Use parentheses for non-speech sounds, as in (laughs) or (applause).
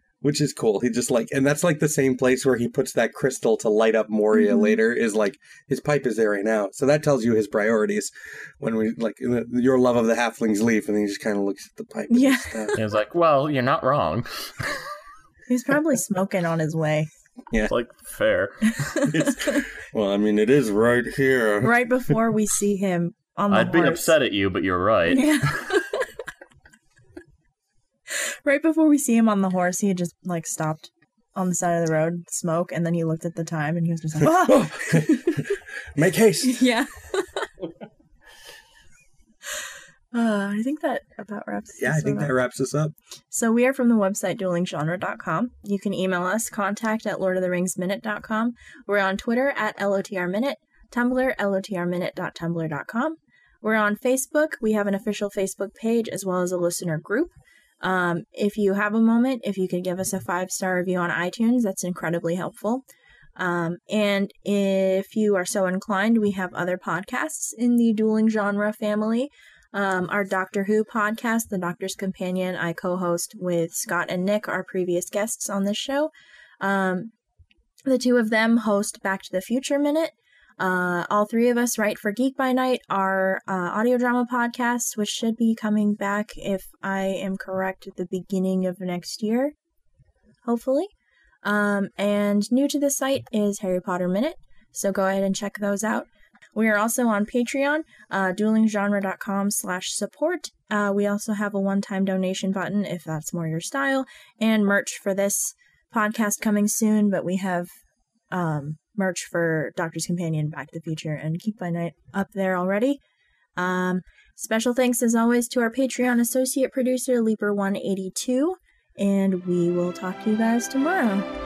which is cool. He just like, and that's like the same place where he puts that crystal to light up Moria Mhm. later. Is like his pipe is there right now, so that tells you his priorities. When we like your love of the halfling's leaf, and then he just kind of looks at the pipe. and Yeah. his (laughs) staff. And it's like, well, you're not wrong. He's probably smoking on his way. It's like fair. It's- well, I mean, it is right here. Right before we see him on the I'd be horse. upset at you, but you're right. (laughs) Yeah. (laughs) right before we see him on the horse, he had just like stopped on the side of the road, smoke, and then he looked at the time and he was just like, (laughs) "Ah!" Oh! Make haste. (laughs) yeah. (laughs) Uh, I think that about wraps. Yeah, I this think one that up. wraps us up. So we are from the website duelinggenre.com. You can email us contact at lordoftheringsminute.com. We're on Twitter at lotrminute, Tumblr lotrminute.tumblr.com. We're on Facebook. We have an official Facebook page as well as a listener group. Um, if you have a moment, if you could give us a five star review on iTunes, that's incredibly helpful. Um, and if you are so inclined, we have other podcasts in the dueling genre family. Um, our Doctor Who podcast, The Doctor's Companion, I co host with Scott and Nick, our previous guests on this show. Um, the two of them host Back to the Future Minute. Uh, all three of us write for Geek by Night, our uh, audio drama podcast, which should be coming back, if I am correct, at the beginning of next year, hopefully. Um, and new to the site is Harry Potter Minute, so go ahead and check those out. We are also on Patreon uh, duelinggenre.com slash support. Uh, we also have a one-time donation button if that's more your style, and merch for this podcast coming soon, but we have um, merch for Doctor's Companion, Back to the Future, and Geek by Night up there already. Um, special thanks, as always, to our Patreon associate producer, Leaper182, and we will talk to you guys tomorrow.